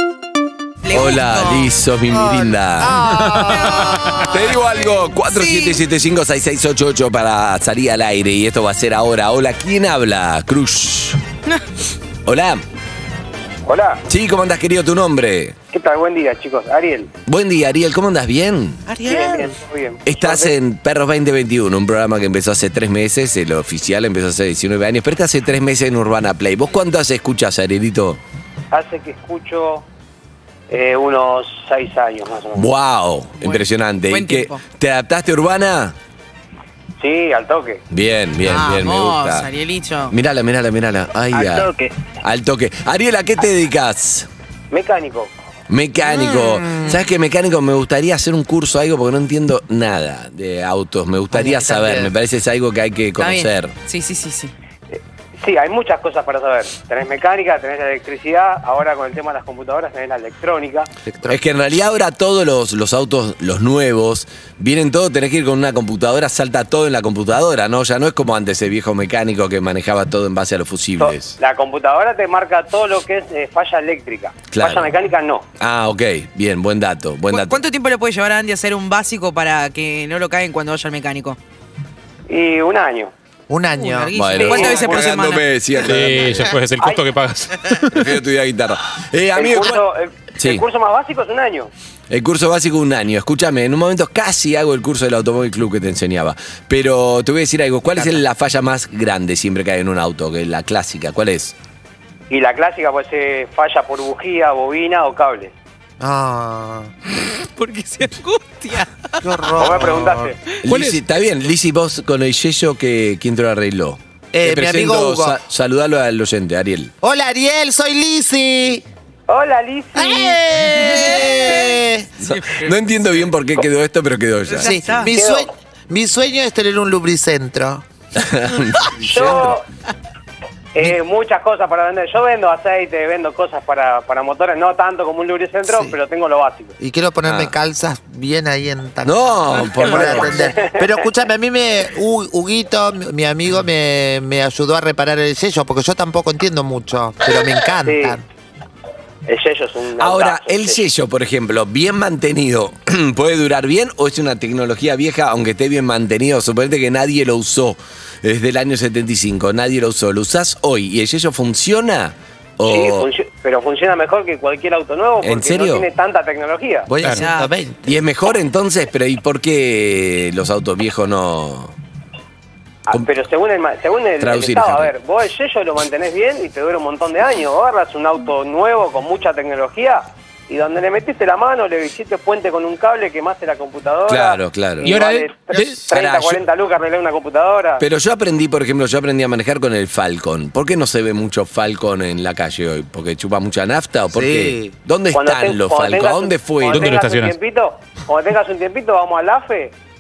Le Hola, gusto. Liz, sos mi Ah. mirinda. Te digo algo, 47756688 para salir al aire y esto va a ser ahora. Hola, ¿quién habla? Cruz. Hola. Hola, Sí, ¿cómo andás, querido? Tu nombre. ¿qué tal? Buen día, chicos. Ariel. Buen día, Ariel, ¿cómo andás? ¿Bien? Ariel. Bien, bien, todo bien. Estás en Perros 2021, un programa que empezó hace tres meses, el oficial empezó hace 19 años, pero está hace tres meses en Urbana Play. ¿Vos cuánto hace escuchás, Arielito? Hace que escucho eh, unos seis años más o menos. ¡Wow! Impresionante. buen ¿Y qué? tiempo. ¿Te adaptaste a Urbana? Sí, al toque. Bien, bien, bien, me Vamos, gusta. Arielicho. Mirala, mirala, mirala. Ay, Al ay. toque. Al toque. Ariel, ¿a qué te dedicas? Mecánico. Mecánico. Mm. ¿Sabes qué mecánico? Me gustaría hacer un curso algo porque no entiendo nada de autos. Me gustaría Ay, saber. también. Me parece es algo que hay que Está bien. conocer. Sí, sí, sí, sí. Sí, hay muchas cosas para saber. Tenés mecánica, tenés la electricidad, ahora con el tema de las computadoras tenés la electrónica. Es que en realidad ahora todos los, los autos, los nuevos, vienen todos, tenés que ir con una computadora, salta todo en la computadora, ¿no? Ya no es como antes el viejo mecánico que manejaba todo en base a los To- fusibles. La computadora te marca todo lo que es eh, falla eléctrica. Claro. Falla mecánica no. Ah, ok. Bien, buen dato. Buen ¿Cu- dato. ¿Cuánto tiempo le puede llevar a Andy a hacer un básico para que no lo caguen cuando vaya al mecánico? Y un año. Un Uh, año. larguísimo. ¿Cuántas veces por semana? cagándome, sí, Sí, ya fue, es el costo que pagas. Prefiero estudiar guitarra. Eh, El, amigo, curso, el- Sí. el curso más básico es un año. el curso básico un año. Escúchame, en un momento casi hago el curso del Automóvil Club que te enseñaba. Pero te voy a decir algo. ¿Cuál es la falla más grande siempre que hay en un auto? Que es la clásica. ¿Cuál es? Y la clásica puede ser falla por bujía, bobina o cable. Ah, Porque se angustia. qué horror. Vos me preguntaste. ¿Cuál Lizzy, es? Está bien, Lizzy, vos con el yeyo que quién te lo arregló. Eh, Te mi amigo presento, Hugo. saludalo al oyente, Ariel. Hola Ariel, soy Lizzy. Hola, Lizzy. ¡Eh! No, no entiendo bien por qué quedó esto, pero quedó ya. Sí, está. mi, sue- mi sueño es tener un lubricentro. Yo. eh, muchas cosas para vender. Yo vendo aceite, vendo cosas para, para motores, no tanto como un lubricentro, Sí. pero tengo lo básico. Y quiero ponerme Ah. calzas bien ahí en tan- No, por Para favor. atender. Pero escúchame, a mí me. Hu- Huguito, mi mi amigo, me, me ayudó a reparar el sello, porque yo tampoco entiendo mucho, pero me encantan. El sello es un. Ahora, autazo, el sí. sello, por ejemplo, bien mantenido, ¿puede durar bien o es una tecnología vieja, aunque esté bien mantenido? Suponete que nadie lo usó desde el año 75, nadie lo usó. ¿Lo usás hoy y el sello funciona? O... Sí, funcio- pero funciona mejor que cualquier auto nuevo porque ¿En serio? no tiene tanta tecnología. Voy a Claro. 120. ¿Y es mejor entonces? Pero ¿y por qué los autos viejos no...? Ah, ¿Cómo? pero según el, ma- según el, el Traducir, estado, a Henry. ver, vos el sello lo mantenés bien y te dura un montón de años. Vos agarras un auto nuevo con mucha tecnología y donde le metiste la mano, le hiciste puente con un cable, quemaste la computadora. Claro, claro. Y Y ahora vale de- tre- de- 30, Pará, yo- 40 lucas arreglar una computadora. Pero yo aprendí, por ejemplo, yo aprendí a manejar con el Falcon. ¿Por qué no se ve mucho Falcon en la calle hoy? ¿Porque chupa mucha nafta o por Sí. qué? ¿Dónde Cuando están te- los cuando Falcon? ¿A tengas un- dónde cuando fueron? ¿Dónde lo tengas un estacionás? tiempito- Cuando tengas un tiempito, vamos al AFE.